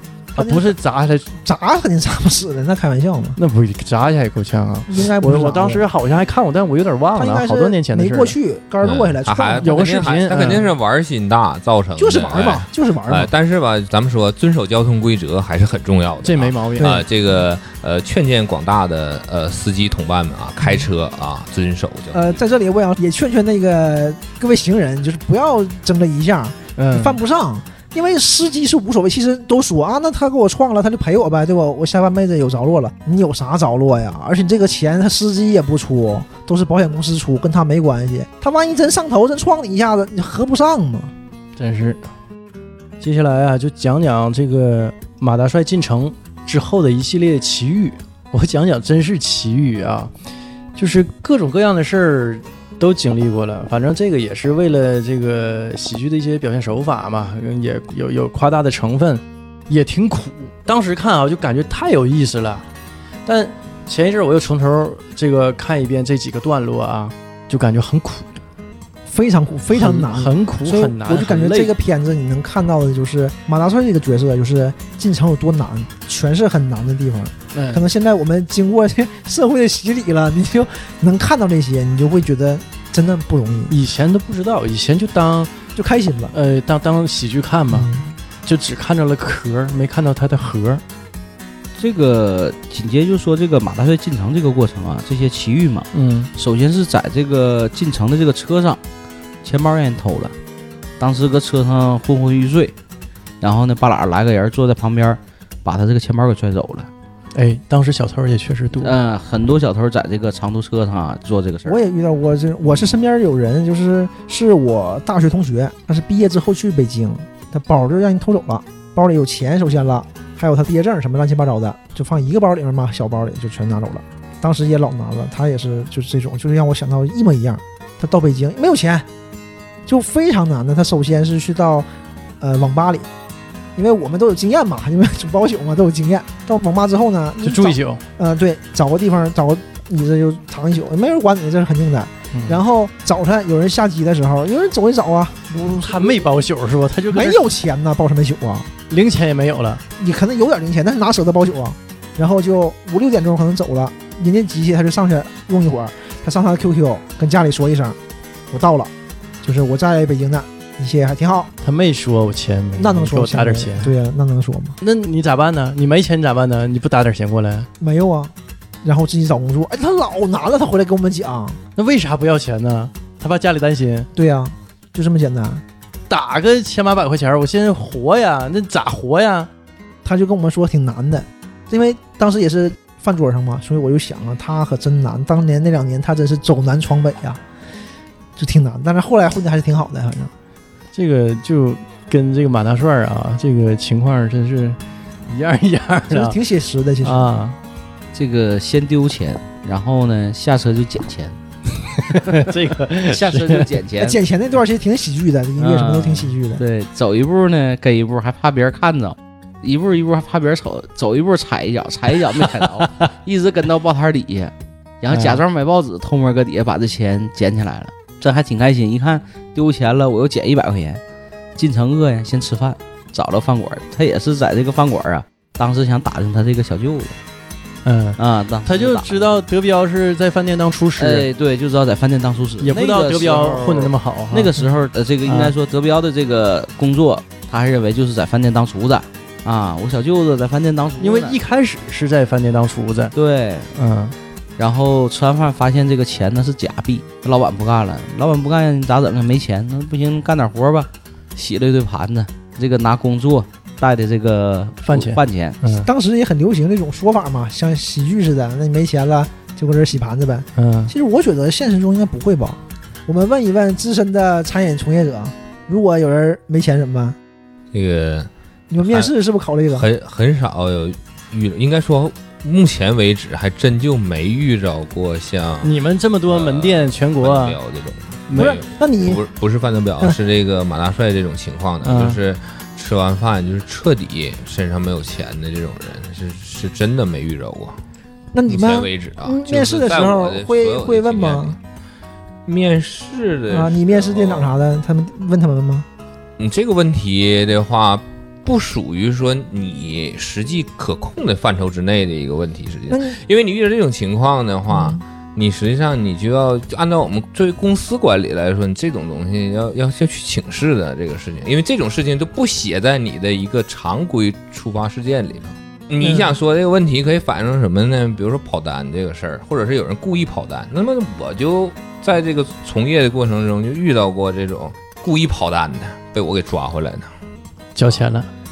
啊，不是砸下来，砸肯定砸不死的，那开玩笑嘛，那不砸一下也够呛啊！应该不我是砸我的当时好像还看过，但我有点他忘应了该啊，是好多年前的没事儿过了。去，杆儿落下来嗯他还撞，有个视频他肯定是玩心大造成的，嗯就是玩儿嘛哎。，就是玩儿嘛哎，。但是吧，咱们说遵守交通规则还是很重要的啊。这没毛病。啊，这个呃，劝谏广大的呃司机同伴们啊，开车啊，遵守交通。呃，在这里我想也劝劝那个各位行人，就是不要争这一下，嗯，犯不上。因为司机是无所谓，其实都说啊，那他给我撞了，他就赔我呗，对吧？我下半辈子有着落了，你有啥着落呀？而且你这个钱他司机也不出，都是保险公司出，跟他没关系。他万一真上头，真撞你一下子，你合不上嘛？真是。接下来啊，就讲讲这个马大帅进城之后的一系列奇遇。我讲讲真是奇遇啊，就是各种各样的事儿都经历过了。反正这个也是为了这个喜剧的一些表现手法嘛，也有有夸大的成分。也挺苦。当时看啊，就感觉太有意思了。但前一阵儿我又从头这个看一遍这几个段落啊，就感觉很苦，非常苦，非常很难，很苦，所以很难，我就感觉很累这个片子你能看到的就是马大帅这个角色，就是进城有多难，全是很难的地方。嗯可能现在我们经过这社会的洗礼了，你就能看到这些，你就会觉得真的不容易，以前都不知道，以前就当就开心了。呃当当喜剧看嘛，嗯就只看到了壳儿，没看到它的核儿。这个紧接着就说这个马大帅进城这个过程啊，这些奇遇嘛，嗯首先是在这个进城的这个车上，钱包让人偷了，当时搁车上昏昏欲睡，然后呢，半拉来个人坐在旁边，把他这个钱包给拽走了。哎，当时小偷也确实多，呃嗯、很多小偷在这个长途车上啊做这个事我儿。也遇到过，这我是身边有人，就是是我大学同学，但是毕业之后去北京，他包就让人偷走了，包里有钱首先了，还有他毕业证什么乱七八糟的，就放一个包里面嘛，小包里就全拿走了。当时也老难了，他也是就是这种，就是让我想到一模一样。他到北京没有钱，就非常难的。他首先是去到呃网吧里，因为我们都有经验嘛，因为就包宿嘛都有经验。到网吧之后呢，就住一找宿。呃，对，找个地方找个椅子就躺一宿，没人管你，这是肯定的。嗯然后早晨有人下机的时候，有人走一走啊，他没包宿是吧？他就跟没那有钱呐，包什么宿啊？零钱也没有了。你可能有点零钱，但是哪舍得包宿啊？然后就五六点钟可能走了，人家机器他就上去用一会儿，他上他的 QQ 跟家里说一声，我到了，就是我在北京呢，一切还挺好，他没说我钱没有，那能哎给说我吗打点钱？对呀、啊那能说吗？那你咋办呢？你没钱你咋办呢？你不打点钱过来？没有啊，然后自己找工作，哎，他老难了，他回来跟我们讲，那为啥不要钱呢？他怕家里担心，对呀、就这么简单。打个千八百块钱，我现在活呀，那咋活呀？他就跟我们说挺难的，因为当时也是饭桌上嘛，所以我就想啊，他可真难。当年那两年他真是走南闯北呀、就挺难。但是后来混的还是挺好的，反正这个就跟这个马大帅啊，这个情况真是一样一样啊就是的挺写实的。其实、呃啊。这个先丢钱，然后呢下车就捡钱，这个下车就捡那钱。 捡钱那段其实挺喜剧的，嗯音乐什么都挺喜剧的。对，走一步呢跟一步，还怕别人看着。一步一步还怕别人瞅，走一步踩一脚，踩一脚没踩着， 一直跟到报摊底下，然后假装买报纸，偷摸搁底下把这钱捡起来了，这还挺开心。一看丢钱了，我又捡一百块钱，进城饿呀，先吃饭，找了饭馆，他也是在这个饭馆啊，当时想打听他这个小舅子嗯，啊，当时他就打知道德彪是在饭店当厨师，哎，对，就知道在饭店当厨师，也不知道德彪混的么。那么好哈。那个时候，呃，这个应啊该说德彪的这个工作，他还认为就是在饭店当厨子啊。我小舅子在饭店当厨子呢，嗯因为一开始是在饭店当厨子，对，嗯，然后吃完饭发现这个钱呢是假币，老板不干了，老板不干咋整啊？没钱，那不行，干点活吧。洗了一堆盘子，这个拿工作带的这个饭钱饭钱，嗯当时也很流行这种说法嘛，像喜剧似的，那你没钱了就搁这儿洗盘子呗。嗯，其实我觉得现实中应该不会吧。我们问一问资深的餐饮从业者，如果有人没钱怎么办？这个你们面试是不是考虑这个？很很少有遇，应该说目前为止还真就没遇着过像嗯你们这么多门店，全国啊，范德彪这种，没呃没有有。那你不是不是范德彪，嗯是这个马大帅这种情况的，嗯就是吃完饭就是彻底身上没有钱的这种人，是是真的没遇着过。那你目前们为止啊嗯，就是面试的时在候我的会所有的会问经验吗里？面试的啊，你面试店长啥？啥的，他们问他们吗？你这个问题的话，不属于说你实际可控的范畴之内的一个问题，实际那上，你因为你遇到这种情况的话。嗯你实际上你就要按照我们作为公司管理来说，你这种东西要要要去请示的这个事情，因为这种事情都不写在你的一个常规触发事件里头。你想说这个问题可以反映成什么呢？比如说跑单这个事儿，或者是有人故意跑单。那么我就在这个从业的过程中就遇到过这种故意跑单的，被我给抓回来的，交钱了，